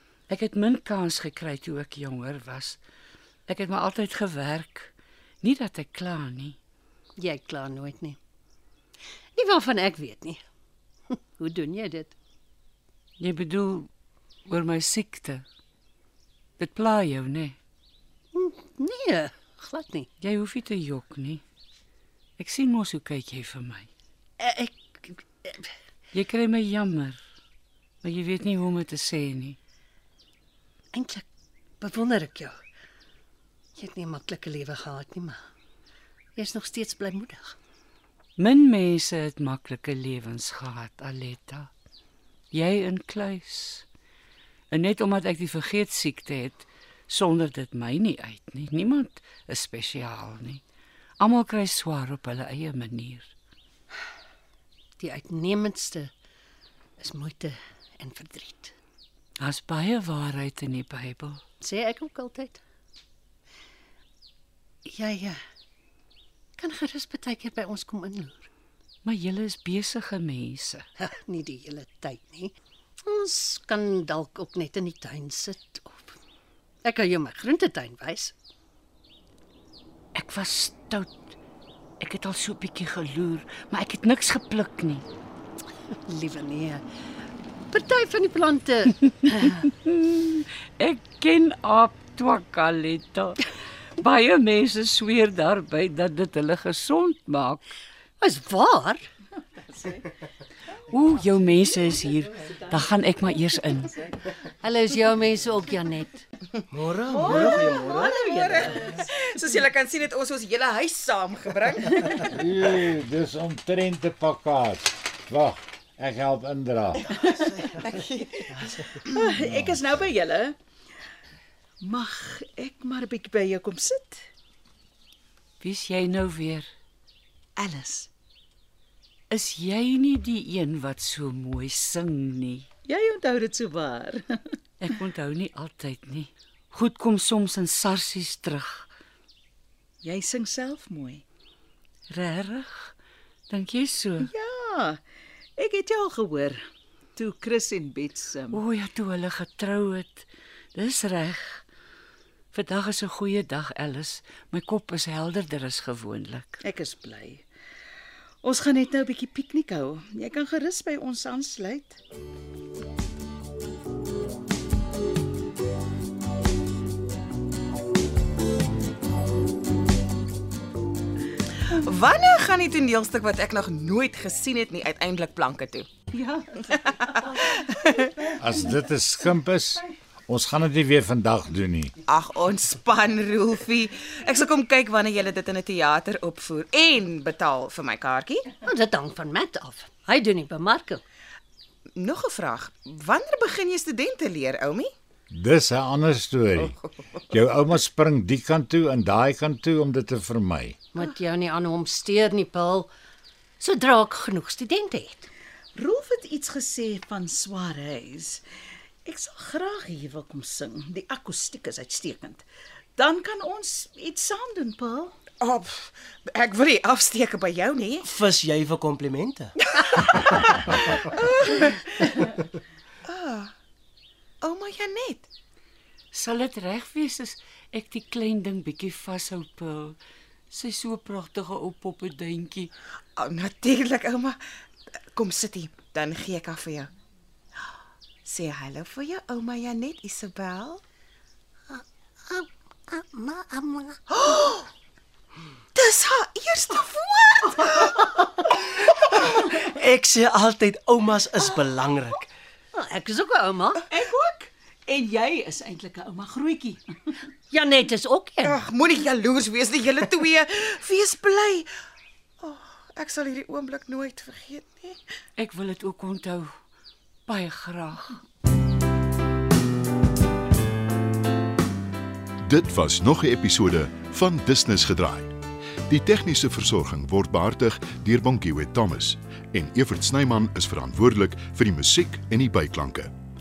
Ek het min kans gekry toe ek jonger was. Ek het maar altyd gewerk. Nie dat ek kla nie. Jy kla nooit nie. Nie waarvan ek weet nie. Hoe doen jy dit? Jy bedoel oor my siekte. Dit pla jou, né? Nee, glad nie. Jy hoef nie te jok nie. Ek sien mos hoe kyk jy vir my. E- Ek Jy kry my jammer. Maar jy weet nie hoe om dit te sê nie. eintlik bewonder ek jou. Jy het nie 'n maklike lewe gehad nie, maar jy's nog steeds blymoedig. Min mense het maklike lewens gehad, Aletta. Jy in kluis. En net omdat ek die vergeet siekte het, sonder dit my nie uit nie. Niemand is spesiaal nie. Almal kry swaar op hulle eie manier. Die uitnemendste is moeite en verdriet. Daar's baie waarheid in die Bybel. Sê ek ook altyd. Jy ja. Kan gerus baie keer by ons kom inloer. Maar julle is besige mense. nie die hele tyd nie. Ons kan dalk ook net in die tuin sit of ek kan jou my groentetuin wys. Ek was stout. Ek het al so 'n bietjie geloer, maar ek het niks gepluk nie. Liewe nee. Party van die plante. Ek ken op Twakaleta. Baie mense sweer daarby dat dit hulle gesond maak. Is waar? O, jou mense is hier. Dan gaan ek maar eers in. Hulle is jou mense ook Janet. Môre, môre, goeiemôre. Soos julle kan sien het ons ons hele huis saamgebring. Ooh, dis omtrent 'n pakkaat. Wag, ek help indra. Ek is nou by julle. Mag ek maar 'n bietjie by jou kom sit? Wie's jy nou weer? Alice, Is jy nie die een wat so mooi sing nie? jy onthou dit so waar. Ek onthou nie altyd nie. Goed kom soms in sarsies terug. Jy sing self mooi. Regtig? Dink jy so? Ja. Ek het jou al gehoor toe Chris en Bets sing. O ja, toe hulle getrou het. Dis reg. Vandag is 'n goeie dag, Alice. My kop is helderder as gewoonlik. Ek is bly. Ons gaan net nou 'n bietjie piknik hou. Jy kan gerus by ons aansluit. Wanneer gaan die toneelstuk wat ek nog nooit gesien het nie uiteindelik planke toe? Ja. As dit 'n skimp is, Ons gaan dit nie weer vandag doen nie. Ag, ontspan, Rolfie. Ek sal kom kyk wanneer jy dit in 'n teater opvoer en betaal vir my kaartjie. Want dit hang van Matt af. Hy doen die bemarking. Nog 'n vraag. Wanneer begin jy studente leer, Oumi? Dis 'n ander storie. Jou ouma spring die kant toe en daai kant toe om dit te vermy. Moet jou nie aan hom steur nie, Paul. Sodra ek genoeg studente het. Rolf het iets gesê van Suarez. Ek sal graag hier wil kom sing. Die akoestiek is uitstekend. Dan kan ons iets saam doen, Paul. Op. Oh, Ek wil nie afsteek by jou nie. Vis jy vir komplimente? Ouma Janet. Sal dit reg wees as ek die klein ding bietjie vashou, Paul? Sy is so 'n pragtige ou poppeduintjie. O, oh, natuurlik, ouma. Kom sit hier, dan gee ek af vir jou. Sê hallo vir jou ouma Janet Isabel. Ma, ma. Oh! Dis haar eerste woord. Ek sê altyd oumas is belangrik. Oh, ek is ook 'n ouma. Ek ook. En jy is eintlik 'n ouma grootjie. Janet is ook een. Ag, moenie jaloers wees nie, julle twee. Wees bly. O, oh, ek sal hierdie oomblik nooit vergeet nie. Ek wil dit ook onthou baie graag. Dit was nog 'n episode van Business gedraai. Die tegniese versorging word behartig deur Bonnie Witt Thomas en Evert Snyman is verantwoordelik vir die musiek en die byklanke.